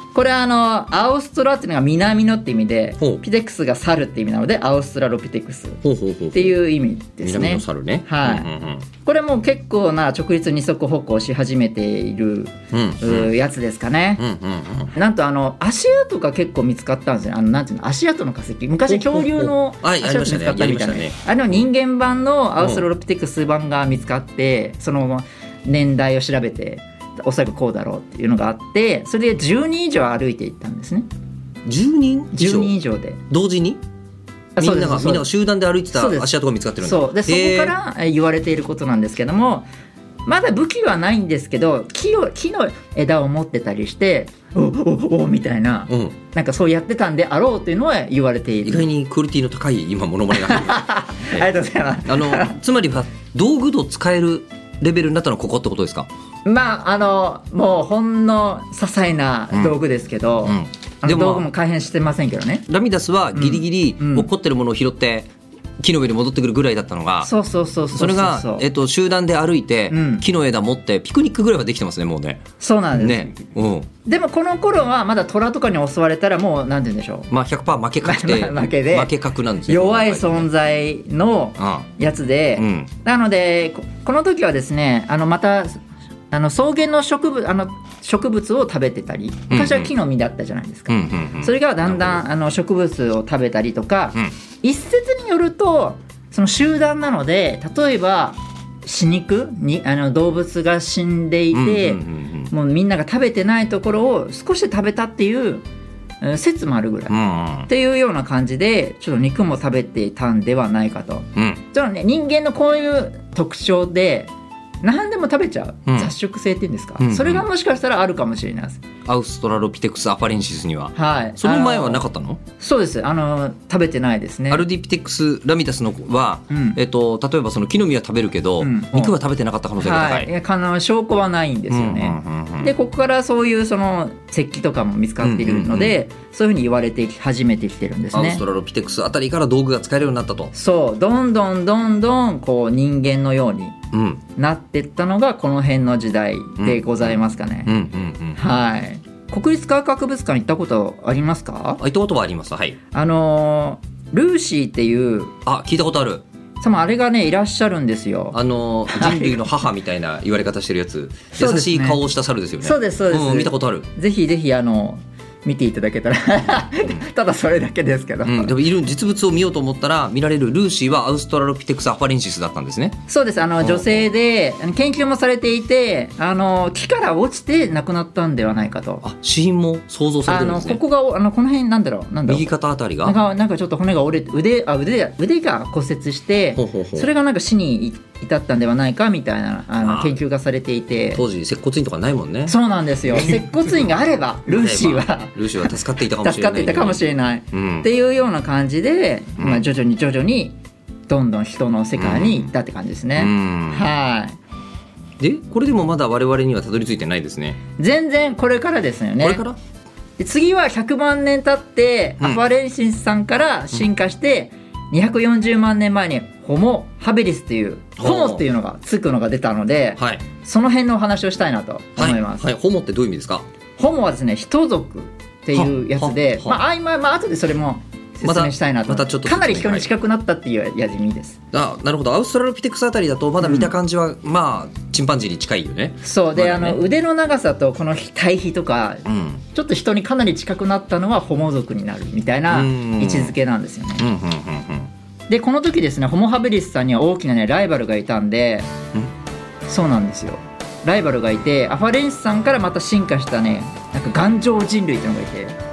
これはあのアオストラっていうのが南のって意味でほうピテクスが猿って意味なのでアオストラロピテクスっほうほうほうっていう意味です南ねの猿ねはいこれも結構な直立二足歩行し始めているいうんううんうんやつですかねう、んうんうんなんとあの足跡が結構見つかったんですよあのなんていうの足跡の化石昔恐竜のおおおはい足跡見つかったみたいな、ありましたねやりましたねあの人間版のアウスロロピテクス版が見つかってその年代を調べておそらくこうだろうっていうのがあってそれで10人以上歩いていったんですね10人以10上人以上で同時にあみそうんでなすがそうんみでなすが集団で歩いてたそうです足跡が見つかってるんだそうでそこへーからえー言われていることなんですけどもまだ武器はないんですけど木を木の枝を持ってたりしておおおみたいなうんなんかそうやってたんであろうというのは言われてい意る。外にクオリティの高い今モノマネが入 るありがとうございます。あのつまりは道具と使えるレベルになったのはここってことですか、まああのもうほんの些細な道具ですけど、うあん、での道具もも改変してませんけどね。ラミダスはギリギリうんうん落っこってるものを拾って木の上に戻ってくるぐらいだったのが、そうそうそうそううそれがえっと、集団で歩いて、うん木の枝持ってピクニックぐらいはできてますねもうね。そうなんです、ね、うん、でもこの頃はまだ虎とかに襲われたらもうなんて言うんでしょまあ100%負け確定負けで負け確なんですうよ弱い存在のあやつで、あうんなのでここの時はですねあのまたあの草原の植物あの植物を食べてたりうん昔は木の実だったじゃないですかう。んうんうんそれがだんだんあの植物を食べたりとか、うん一説によるとその集団なので例えば死肉にあの動物が死んでいて、うんうんうんもうみんなが食べてないところを少し食べたっていううん説もあるぐらい。うっんうんていうような感じでちょっと肉も食べていたんではないかと。うんちょっとね人間のこういう特徴で何でも食べちゃう、うん雑食性っていうんですか、うんうんそれがもしかしたらあるかもしれないです。アウストラロピテクスアパレンシスにははい、その前はなあかったのそうですあの食べてないですね。アルディピテクスラミダスのは、うんえっと、例えばその木の実は食べるけど、うん肉は食べてなかった可能性が高、はいい、いや可能証拠はないんですよね。うんうんうんうんでここからそういうその石器とかも見つかっているので、そういうふうに言われてき始めてきてるんですアウねスト。ラロピテクスあたりから道具が使えるようになったと、そうどんどんどんどんこう人間のようにうん、うんなってったのがこの辺の時代でございますかね。うんうんはい国立科学博物館行ったことありますかあ行ったことはありますはいあのールーシーっていうあ聞いたことある多分あれがねいらっしゃるんですよ。あの人類の母みたいな言われ方してるやつ、そうですね優しい顔をした猿ですよねそうですそうです、うん、見たことある、ぜひぜひあの見ていただけたら ただそれだけですけど、うん、でもいる実物を見ようと思ったら見られるルーシーはアウストラロピテクスアファレンシスだったんですねそうですあのうん女性であの研究もされていてあの木から落ちて亡くなったんではないかとあ死因も想像されあてるんでのすこねこがあのこの辺なんだろうなんだろう右肩あたりなんがかなんかちょっと骨が折れて腕あ腕だ腕が骨折してほうほうほうそれがなんか死に至ったんではないかみたいなああのー研究がされていて当時接骨院とかないもんねそうなんですよ 接骨院があればルーシーはルーシーは助かっていたかもし助れなかいっていたかもしれない。うんっていうような感じで、うんまあ、徐々に徐々にどんどん人の世界に行ったって感じですうね。んはいでこれでもまだ我々にはたどり着いてないですね全然これからですよねこれからで次は100万年経って、うんアファレンシスさんから進化して、240万年前にホモ・ハベリスというほうホモっていうのがつくのが出たのではいその辺のお話をしたいなと思はいい、ます、はい、ホモってどういう意味ですかホモはですね人族っていうやつでははまあ曖昧まあ後でそれも説明したいなと思いますまたちょっと説か明なり人に近くなったっていうやつ味ですあなるほどアウストラロピテクスあたりだとまだ見た感じは、まあチンパンジーに近いよねそうで、まだねあの腕の長さとこの対比とかうんうんちょっと人にかなり近くなったのはホモ族になるみたいなう位ん置づけなんですよね。うんうんでこの時ですねホモ・ハベリスさんには大きなねライバルがいたんでそうなんですよライバルがいてアファレンシスさんからまた進化したねなんか頑丈人類っていうのがい